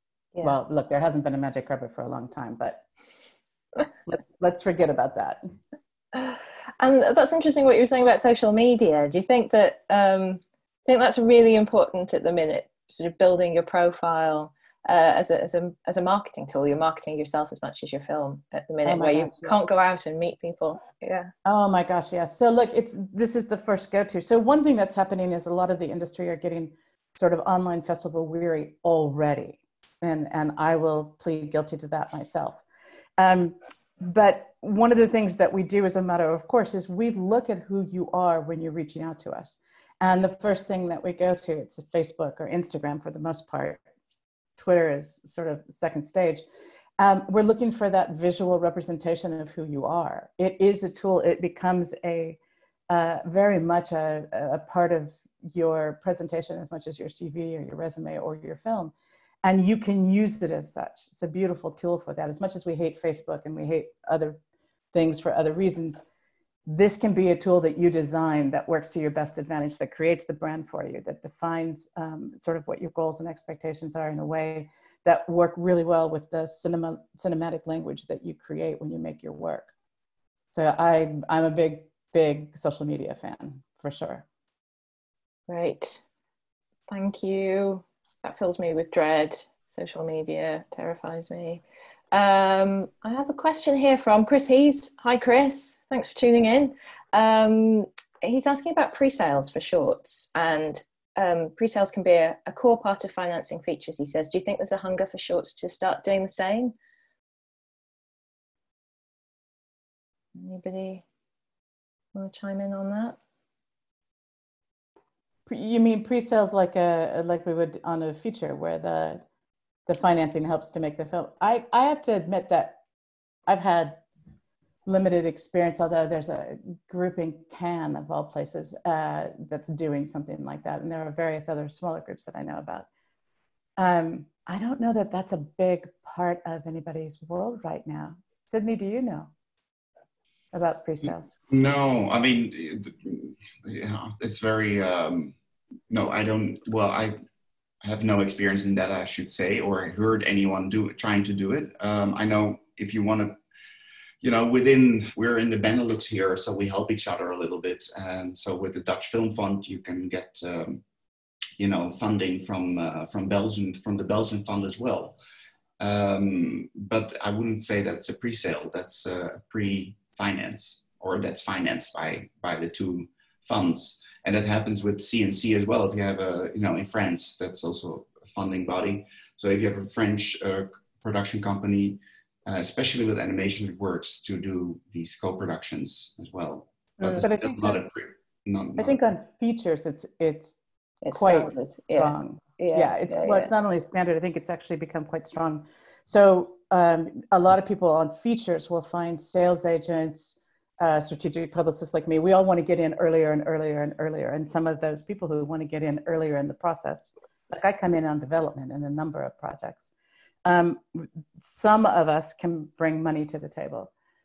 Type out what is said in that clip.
Yeah. Well, look, there hasn't been a magic carpet for a long time, but let, let's forget about that. And that's interesting what you're saying about social media. Do you think that um, think that's really important at the minute? Sort of building your profile uh, as, a, as, a, as a marketing tool. You're marketing yourself as much as your film at the minute, oh where gosh, you can't go out and meet people. Yeah. Oh my gosh, yes. So look, it's this is the first go-to. So one thing that's happening is a lot of the industry are getting sort of online festival weary already, and and I will plead guilty to that myself. Um, but one of the things that we do as a matter of course is we look at who you are when you're reaching out to us. And the first thing that we go to, it's Facebook or Instagram for the most part, Twitter is sort of second stage. Um, we're looking for that visual representation of who you are. It is a tool. It becomes a uh, very much a, a part of your presentation as much as your CV or your resume or your film. And you can use it as such. It's a beautiful tool for that. As much as we hate Facebook and we hate other things for other reasons, this can be a tool that you design that works to your best advantage, that creates the brand for you, that defines um, sort of what your goals and expectations are in a way that work really well with the cinema, cinematic language that you create when you make your work. So I I'm a big big social media fan for sure. Great, thank you. That fills me with dread. Social media terrifies me. Um, I have a question here from Chris Hees. Hi, Chris. Thanks for tuning in. Um, he's asking about pre-sales for shorts and um, pre-sales can be a, a, core part of financing features he says do you think there's a hunger for shorts to start doing the same anybody want to chime in on that you mean pre-sales like a like we would on a feature where the the financing helps to make the film i i have to admit that i've had limited experience, although there's a group in Cannes of all places uh, that's doing something like that. And there are various other smaller groups that I know about. Um, I don't know that that's a big part of anybody's world right now. Sydney, do you know about pre-sales? No, I mean, yeah, it's very, um, no, I don't, well, I have no experience in that, I should say, or heard anyone do trying to do it. Um, I know if you want to you know, within we're in the Benelux here, so we help each other a little bit. And so with the Dutch Film Fund, you can get, um, you know, funding from uh, from Belgium from the Belgian fund as well. Um, but I wouldn't say that's a pre-sale. That's a pre-finance, or that's financed by by the two funds. And that happens with CNC as well. If you have a, you know, in France, that's also a funding body. So if you have a French uh, production company uh, especially with animation, it works to do these co-productions as well. But, mm. but I think not that, a pre, not, not I think on features, it's it's, it's quite strong. Yeah, yeah it's yeah, well, yeah. it's not only standard. I think it's actually become quite strong. So um, a lot of people on features will find sales agents, uh, strategic publicists like me. We all want to get in earlier and earlier and earlier. And some of those people who want to get in earlier in the process, like I come in on development in a number of projects um, some of us can bring money to the table.